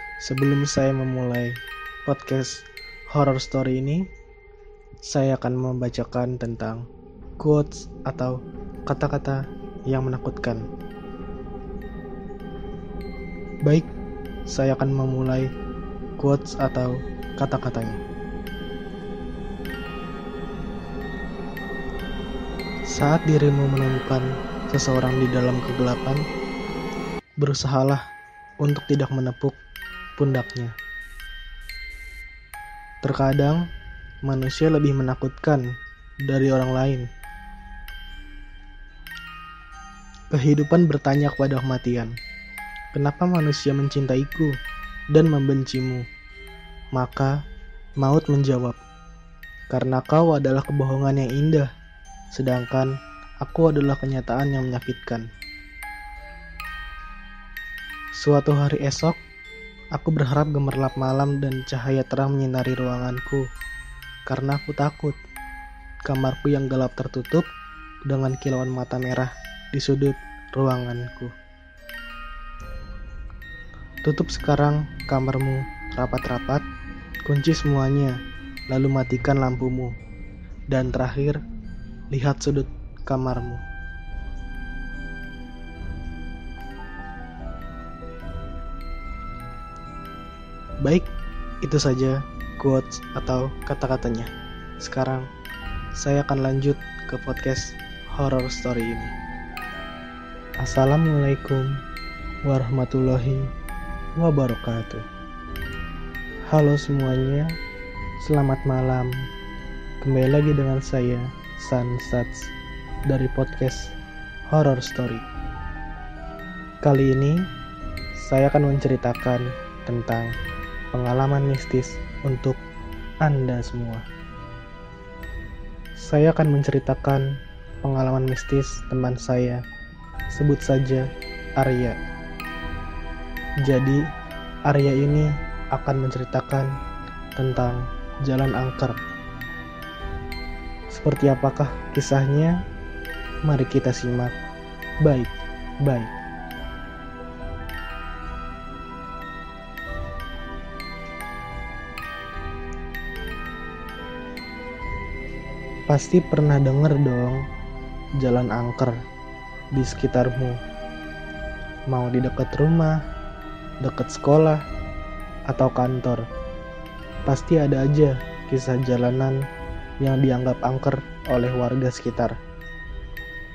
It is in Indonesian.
sebelum saya memulai podcast horror story ini, saya akan membacakan tentang quotes atau kata-kata yang menakutkan. Baik, saya akan memulai quotes atau kata-katanya. Saat dirimu menemukan seseorang di dalam kegelapan, berusahalah untuk tidak menepuk pundaknya. Terkadang, manusia lebih menakutkan dari orang lain. Kehidupan bertanya kepada kematian, "Kenapa manusia mencintaiku dan membencimu?" Maka maut menjawab, "Karena kau adalah kebohongan yang indah, sedangkan aku adalah kenyataan yang menyakitkan." Suatu hari esok, aku berharap gemerlap malam dan cahaya terang menyinari ruanganku, karena aku takut. Kamarku yang gelap tertutup dengan kilauan mata merah di sudut ruanganku. Tutup sekarang kamarmu rapat-rapat, kunci semuanya, lalu matikan lampumu. Dan terakhir, lihat sudut kamarmu. Baik, itu saja quotes atau kata-katanya. Sekarang saya akan lanjut ke podcast horror story ini. Assalamualaikum warahmatullahi wabarakatuh. Halo semuanya, selamat malam. Kembali lagi dengan saya Sunsats dari podcast Horror Story. Kali ini saya akan menceritakan tentang pengalaman mistis untuk Anda semua. Saya akan menceritakan pengalaman mistis teman saya, sebut saja Arya. Jadi, Arya ini akan menceritakan tentang jalan angker. Seperti apakah kisahnya? Mari kita simak. Baik, Pasti pernah denger dong jalan angker di sekitarmu. Mau di dekat rumah, dekat sekolah, atau kantor. Pasti ada aja kisah jalanan yang dianggap angker oleh warga sekitar.